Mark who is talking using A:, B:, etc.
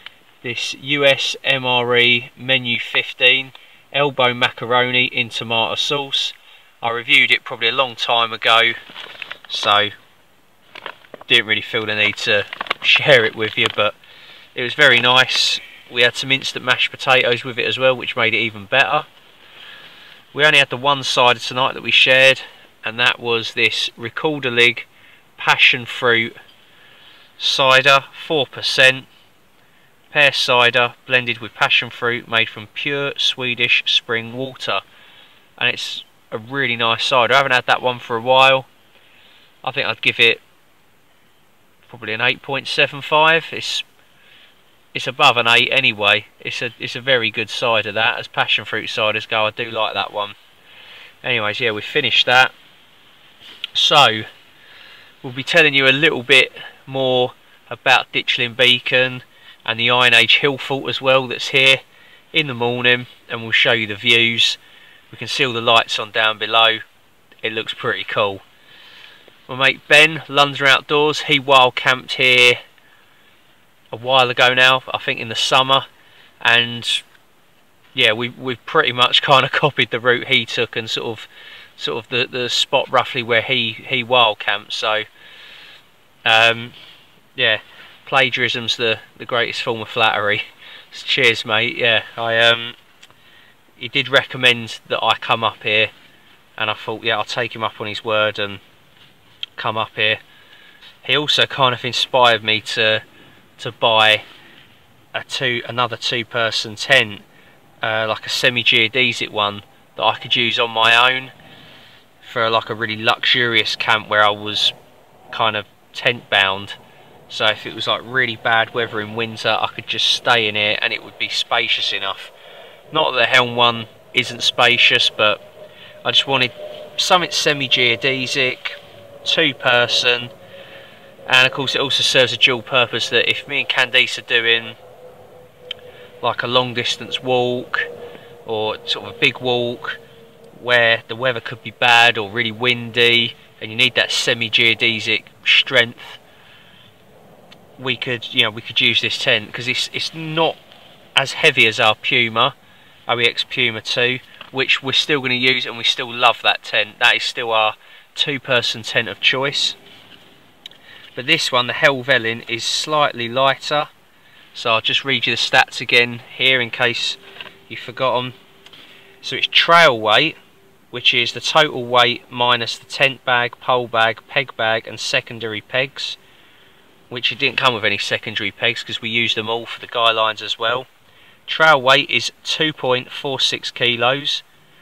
A: this US MRE menu 15 elbow macaroni in tomato sauce. I reviewed it probably a long time ago, so didn't really feel the need to share it with you, but it was very nice. We had some instant mashed potatoes with it as well, which made it even better. We only had the one cider tonight that we shared, and that was this Rekorderlig passion fruit cider, 4%, pear cider blended with passion fruit made from pure Swedish spring water. And it's a really nice cider. I haven't had that one for a while. I think I'd give it probably an 8.75. It's it's above an eight anyway. It's a it's a very good cider that as passion fruit ciders go. I do like that one. Anyways, yeah, we finished that. So we'll be telling you a little bit more about Ditchling Beacon and the Iron Age hill fort as well that's here in the morning and we'll show you the views. We can see all the lights on down below. It looks pretty cool. My mate Ben, London Outdoors, he wild camped here a while ago now, I think in the summer, and yeah, we we've pretty much kind of copied the route he took and sort of sort of the the spot roughly where he he wild camped. So um, yeah, plagiarism's the the greatest form of flattery. Cheers, mate. Yeah, I um he did recommend that I come up here, and I thought yeah I'll take him up on his word and come up here. He also kind of inspired me to to buy a two another two person tent uh, like a semi geodesic one that I could use on my own for like a really luxurious camp where I was kind of tent bound so if it was like really bad weather in winter I could just stay in it and it would be spacious enough. Not that the Helm one isn't spacious but I just wanted something semi geodesic two person and of course it also serves a dual purpose that if me and Candice are doing like a long distance walk or sort of a big walk where the weather could be bad or really windy and you need that semi-geodesic strength we could you know we could use this tent because it's it's not as heavy as our Puma OEX Puma 2 which we're still going to use and we still love that tent. That is still our two person tent of choice but this one, the Helvellyn, is slightly lighter. So I'll just read you the stats again here in case you've forgotten. So it's trail weight, which is the total weight minus the tent bag, pole bag, peg bag and secondary pegs. Which it didn't come with any secondary pegs because we used them all for the guy lines as well. Trail weight is 2.46 kilos.